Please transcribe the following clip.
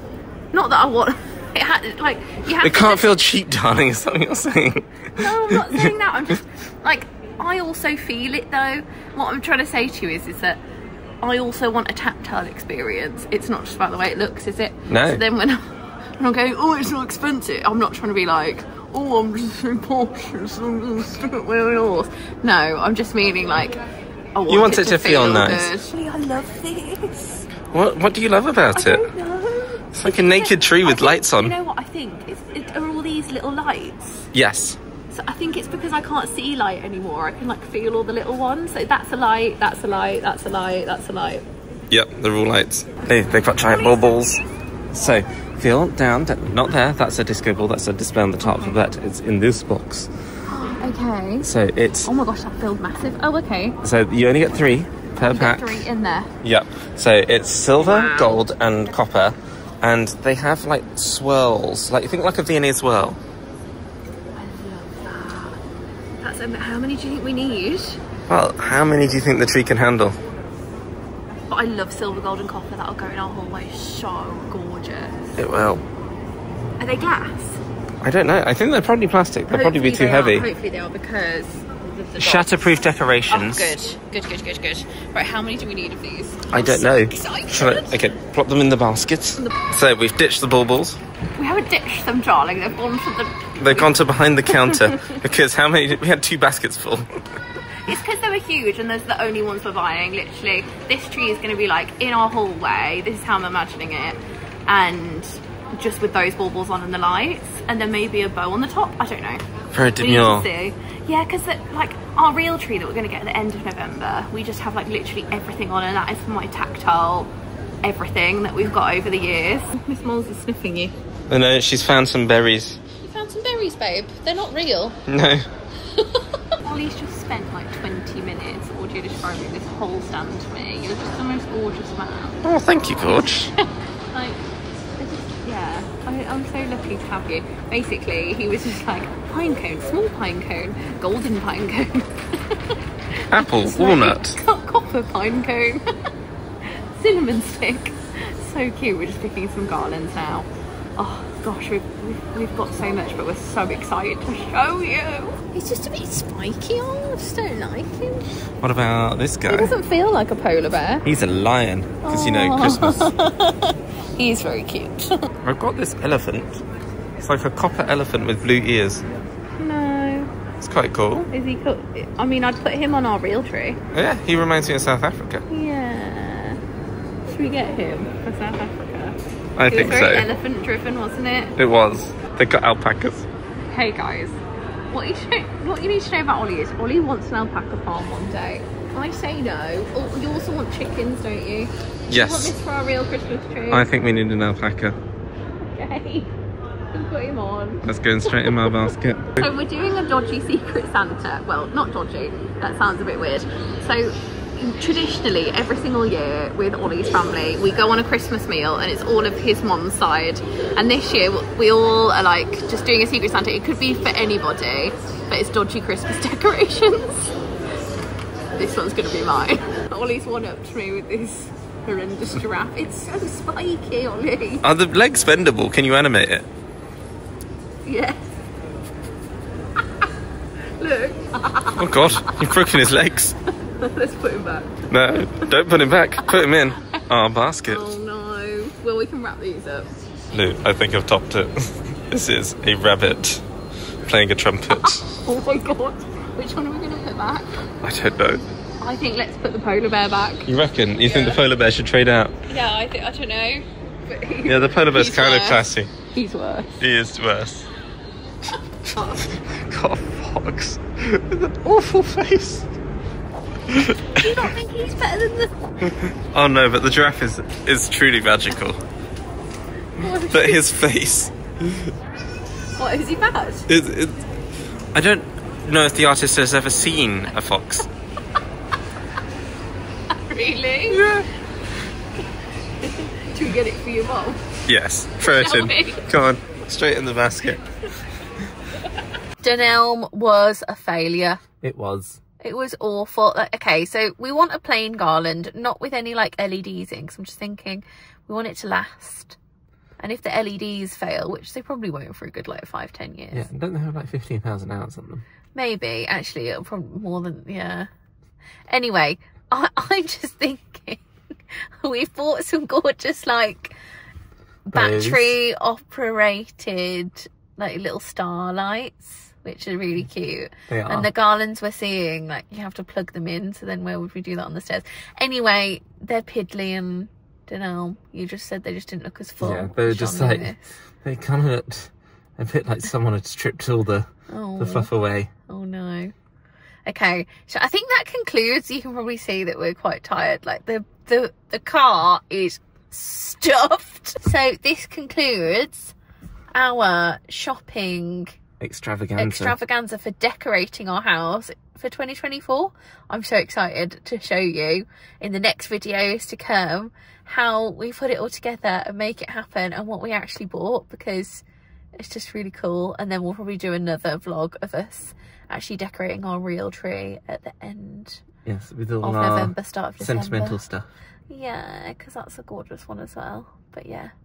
Not that I want. It had like you have. It can't just- feel cheap, darling. Is something you're saying? No, I'm not saying that. I'm just like I also feel it though. What I'm trying to say to you is, is that I also want a tactile experience. It's not just about the way it looks, is it? No. So then when I'm, when I'm going, oh, it's not expensive. I'm not trying to be like, oh, I'm just so so I'm gonna stick it where it is. No, I'm just meaning like. I want want it to feel nice. Good. I love this. What What do you love about I it? It's like a naked tree with think- lights on. You know what I think? It's, it, are all these little lights? Yes. So I think it's because I can't see light anymore. I can like feel all the little ones. So that's a light, that's a light, that's a light, that's a light. Yep, they're all lights. They, they've got giant bubbles. So, feel down, not there, that's a disco ball, that's a display on the top, but it's in this box. Okay. So it's, Oh my gosh, that feels massive. Oh, okay. so you only get three per pack. Three in there. Yep. So it's silver, Wow. gold, and copper, and they have like swirls, like you think like a Viennese swirl. I love that. That's and how many do you think we need? Well, how many do you think the tree can handle? But I love silver, gold and copper. That'll go in our hallway. So gorgeous. It will. Are they glass? I don't know. I think they're probably plastic. They'll probably be too they are. heavy. Hopefully they are because the dots. Shatterproof decorations. Oh, good. Good, good, good, good. Right, how many do we need of these? I I'm don't so know. Excited. Shall I, okay, plop them in the baskets. So we've ditched the baubles. We haven't ditched them, darling. They've gone to the. They've gone to behind the counter because how many? We had two baskets full. It's because they were huge and those are the only ones we're buying. Literally, this tree is going to be like in our hallway. This is how I'm imagining it. And just with those baubles on and the lights. And then maybe a bow on the top. I don't know. Very We need demure. Yeah, because like our real tree that we're going to get at the end of November, we just have like literally everything on, and that is my tactile everything that we've got over the years. Miss Moles is sniffing you. I know she's found some berries. You found some berries, babe. They're not real. No. Ollie's just spent like 20 minutes audio describing this whole stand to me. You're just the most gorgeous man. Oh, thank you, Gorge. Like, I just, yeah, I, I'm so lucky to have you. Basically, he was just like, pine cone, small pine cone, golden pine cone. Apple, walnut. like, co- copper pine cone, cinnamon stick. So cute. We're just picking some garlands now. Oh gosh, we've, we've, we've got so much, but we're so excited to show you. He's just a bit spiky. Oh, I just don't like him. What about this He guy? doesn't feel like a polar bear. He's a lion because you know oh. Christmas. He's very cute. I've got this elephant. It's like a copper elephant with blue ears. no, It's quite cool. is he? cool? I mean, I'd put him on our real tree. Yeah, he reminds me of South Africa. Yeah. Should we get him for South Africa? I It was think very so. elephant driven, wasn't it? It was. They got alpacas. Hey guys, what you should, what you need to know about Ollie is Ollie wants an alpaca farm one day. I say no. Oh, you also want chickens, don't you? You want Yes. this for our real Christmas tree? I think we need an alpaca. Okay. We've got him on. That's going straight in my basket. So we're doing a dodgy secret Santa. Well, not dodgy. That sounds a bit weird. So traditionally, every single year with Ollie's family, we go on a Christmas meal, and it's all of his mom's side. And this year, we all are like just doing a secret Santa. It could be for anybody, but it's dodgy Christmas decorations. This one's gonna be mine. Ollie's one up to me with this horrendous giraffe. It's so spiky, Ollie. Are the legs bendable? Can you animate it? Yeah. Look, Oh god, you've broken his legs. let's put him back. No, don't put him back. Put him in our basket. Oh no. Well, we can wrap these up. No, I think I've topped it. This is a rabbit playing a trumpet. Oh my god. Which one are we going to put back? I don't know. I think let's put the polar bear back. You reckon? You think the polar bear should trade out? Yeah, I think I don't know. But he, Yeah, the polar bear's kind of classy. He's worse. He is worse. Got a fox with an awful face. Do you not think he's better than the? Oh no, but the giraffe is is truly magical. But his face, What is he bad? it, it, I don't know if the artist has ever seen a fox. Really? Yeah. Do we get it for your mom? Yes, throw it in. we? Come on, straight in the basket. Dunelm was a failure. It was. It was awful. Uh, okay, so we want a plain garland, not with any like LEDs in, because I'm just thinking we want it to last. And if the LEDs fail, which they probably won't for a good like five, ten years, Yeah, don't they have like 15,000 hours on them? maybe actually it'll probably more than yeah. Anyway, I, I'm just thinking we've bought some gorgeous like battery operated like little starlights, which are really cute. They are. And the garlands we're seeing, like you have to plug them in. So then where would we do that on the stairs? Anyway, they're piddly and don't know. You just said they just didn't look as full. Yeah, they were as just like- Lewis. They kind of looked a bit like someone had stripped all the, oh, the fluff away. oh no. Okay, so I think that concludes. You can probably see that we're quite tired. Like the the the car is stuffed. So this concludes our shopping Extravaganza. extravaganza for decorating our house for 2024. I'm so excited to show you in the next videos to come how we put it all together and make it happen and what we actually bought because it's just really cool. And then we'll probably do another vlog of us actually decorating our real tree at the end Yes, with all of our uh, November, start of December. sentimental stuff. Yeah, because that's a gorgeous one as well. But yeah,